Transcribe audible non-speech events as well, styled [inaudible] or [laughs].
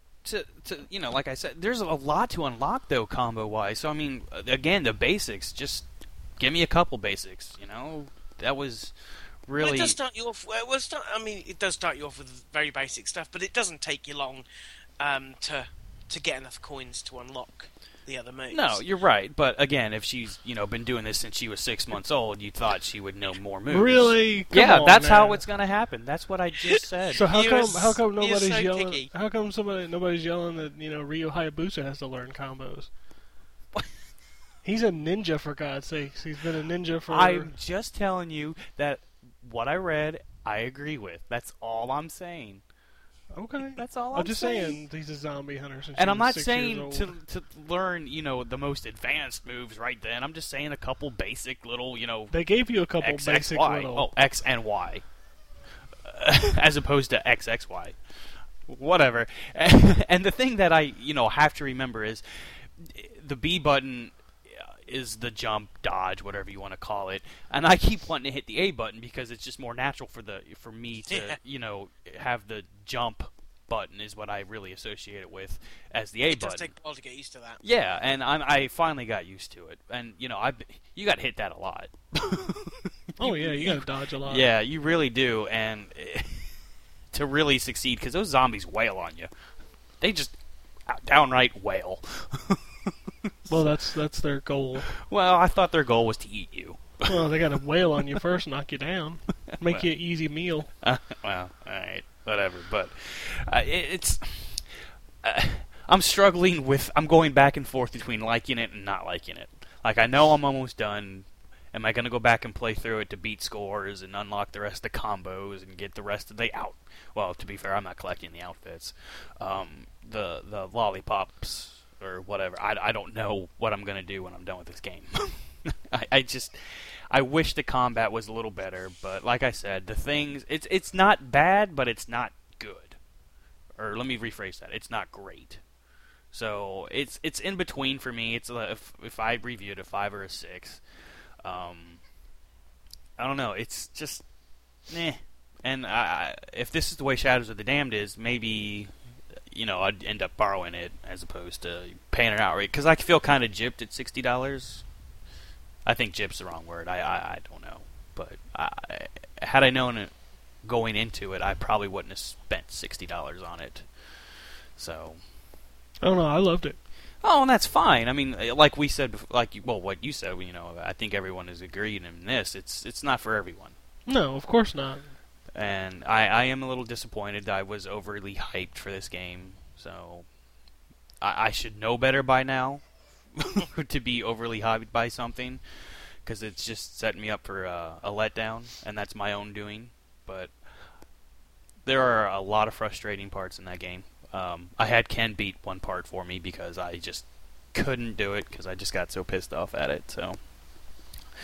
to, to you know, like I said, there's a lot to unlock though, combo wise. So I mean, again, the basics just give me a couple basics. You know, that was Well, really it does start you off. Well, well, start, I mean, it does start you off with very basic stuff, but it doesn't take you long um, to to get enough coins to unlock the other moves. no. You're right, but again, if she's you know been doing this since she was six months old, you thought she would know more moves. Really? Come yeah, on that's now. how it's gonna happen. That's what I just [laughs] said. So how He come was- how come nobody's so yelling? picky. How come somebody nobody's yelling that you know Ryu Hayabusa has to learn combos? [laughs] He's a ninja for God's sakes. He's been a ninja for. I'm just telling you that what I read, I agree with. That's all I'm saying. Okay. That's all I'm, I'm just saying. saying he's a zombie hunter since And I'm not six saying to to learn, you know, the most advanced moves right then. I'm just saying a couple basic little, you know, They gave you a couple X, X, basic Y. little. Oh, X and Y, [laughs] as opposed to X, X, Y. Whatever. [laughs] and the thing that I, you know, have to remember is the B button is the jump, dodge, whatever you want to call it, and I keep wanting to hit the A button because it's just more natural for the for me to, Yeah. you know, have the jump button is what I really associate it with as the A it does button. take a while to get used to that. Yeah, and I'm, I finally got used to it, and you know, I you got hit that a lot. [laughs] oh yeah, you gotta dodge a lot. Yeah, you really do, and [laughs] to really succeed, because those zombies wail on you. They just downright wail. [laughs] Well, that's that's their goal. well, I thought their goal was to eat you. Well, they gotta [laughs] wail on you first, knock you down, make Well. you an easy meal. [laughs] well, all right, whatever. But uh, it, it's uh, I'm struggling with. I'm going back and forth between liking it and not liking it. Like I know I'm almost done. Am I going to go back and play through it to beat scores and unlock the rest of the combos and get the rest of the out? Well, to be fair, I'm not collecting the outfits, um, the the lollipops or whatever. I, I don't know what I'm going to do when I'm done with this game. [laughs] I, I just I wish the combat was a little better, but like I said, the things it's it's not bad, but it's not good. Or let me rephrase that: it's not great. So it's it's in between for me. It's a, if if I reviewed a five or a six, um, I don't know. It's just, eh. And I, if this is the way Shadows of the Damned is, maybe you know I'd end up borrowing it as opposed to paying it outright because I feel kind of gypped at sixty dollars. I think gypp's the wrong word. I I, I don't know, but I, had I known it going into it, I probably wouldn't have spent sixty dollars on it. So I don't know. I loved it. Oh, and that's fine. I mean, uh, like we said, bef- like you- well, what you said, you know, I think everyone has agreed in this. It's it's not for everyone, No, of course not. And I I am a little disappointed. that I was overly hyped for this game, so I, I should know better by now [laughs] to be overly hyped by something, because it's just setting me up for uh, a letdown, and that's my own doing. But there are a lot of frustrating parts in that game. Um, I had Ken beat one part for me because I just couldn't do it because I just got so pissed off at it. So,